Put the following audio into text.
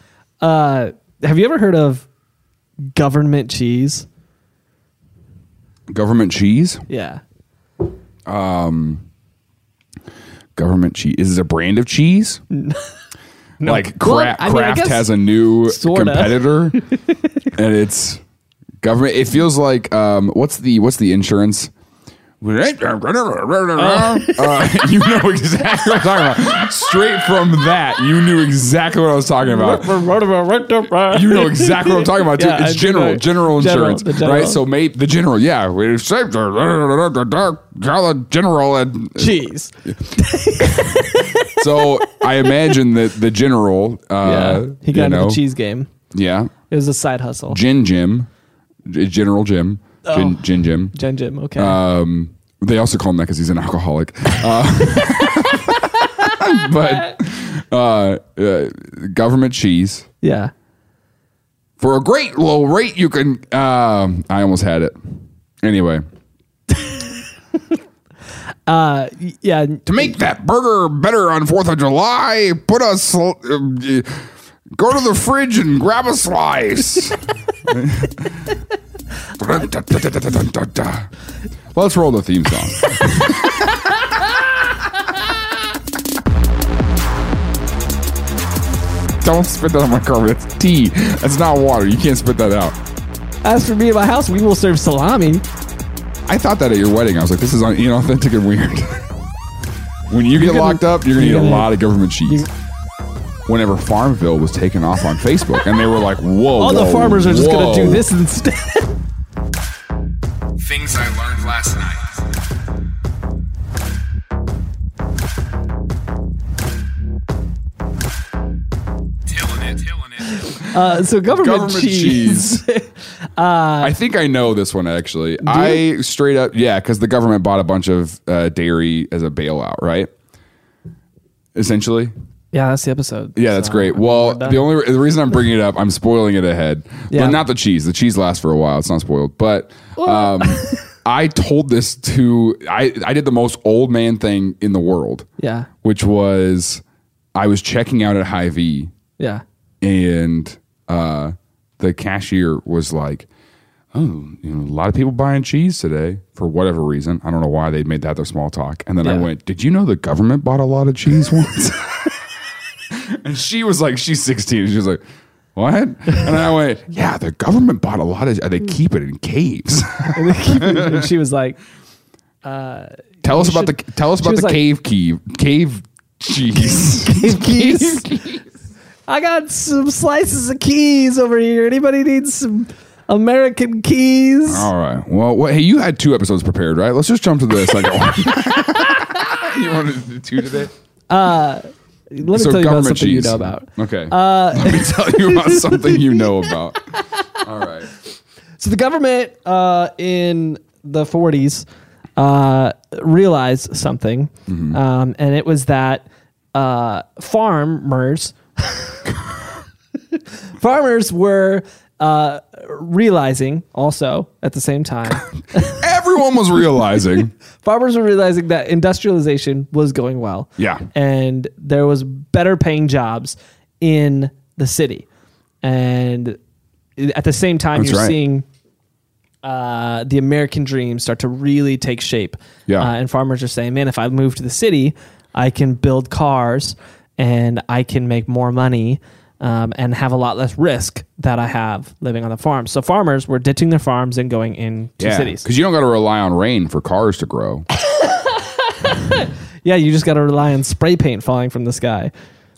Uh, have you ever heard of government cheese? Government cheese? Yeah. Government cheese. Is it a brand of cheese? Like Well, Kraft, I mean, I Kraft guess has a new sorta. competitor and it's government. It feels like um, what's the what's the insurance? Oh. Uh, you know exactly what I'm talking about. Straight from that, you knew exactly what I was talking about. you you know exactly what I'm talking about too. Yeah, I it's do general, know. general General, insurance, the general. right? So maybe the general, yeah. We saved the general, and cheese. so I imagine that the general, uh, yeah. He got you into know, the cheese game. yeah, It was a side hustle. Gin Jim, G- General Jim, Gin, Gin Jim. Gen Jim. Okay. Um, they also call him that because he's an alcoholic. Uh, but uh, uh, government cheese yeah. for a great low rate you can um i almost had it anyway Uh, y- yeah. to make that burger better on fourth of july put a sl- um, y- go to the fridge and grab a slice let's roll the theme song Don't spit that on my carpet. That's tea. That's not water. You can't spit that out. As for me and my house, we will serve salami. I thought that at your wedding. I was like, this is un- inauthentic and weird. when you get gonna- locked up, you're going to you're eat a gonna- lot of government cheese. Whenever Farmville was taken off on Facebook, and they were like, whoa. All the whoa, farmers are just going to whoa. do this instead. Things I learned last night. Uh, so government, Government cheese. cheese. Uh, I think I know this one actually. I straight up, yeah, because the government bought a bunch of uh, dairy as a bailout, right? Essentially, yeah, that's the episode. Yeah, that's So, great. I mean, Well, we're done. the only re- the reason I'm bringing it up, I'm spoiling it ahead, Yeah. but not the cheese. The cheese lasts for a while. It's not spoiled, but um, I told this to I I did the most old man thing in the world, yeah, which was I was checking out at High V yeah. and uh, the cashier was like, "Oh, you know, a lot of people buying cheese today for whatever reason. I don't know why they made that their small talk." And then I Yeah. went, "Did you know the government bought a lot of cheese once?" and she was like, "She's 16." She was like. What? And I went, yeah, the government bought a lot of, they keep it in caves. and she was like, tell us about the, should- tell us she about was the like- cave key, cave cheese. keys. I got some slices of keys over here. Anybody needs some American keys? All right. Well, what, hey, you had two episodes prepared, right? Let's just jump to the second one. you wanted to do two today? Let me tell you about something you know about. Uh, Okay. Let me tell you about something you know about. All right. So the government uh, in the 40s uh, realized something, um, and it was that uh, farmers farmers were uh, realizing also at the same time Everyone was realizing. farmers were realizing that industrialization was going well. Yeah. And there was better paying jobs in the city. And at the same time, That's you're right. seeing uh, the American dream start to really take shape. Yeah. Uh, and farmers are saying, man, if I move to the city, I can build cars and I can make more money um, and have a lot less risk that I have living on the farm. So farmers were ditching their farms and going into cities. Because you don't got to rely on rain for cars to grow. Yeah, you just got to rely on spray paint falling from the sky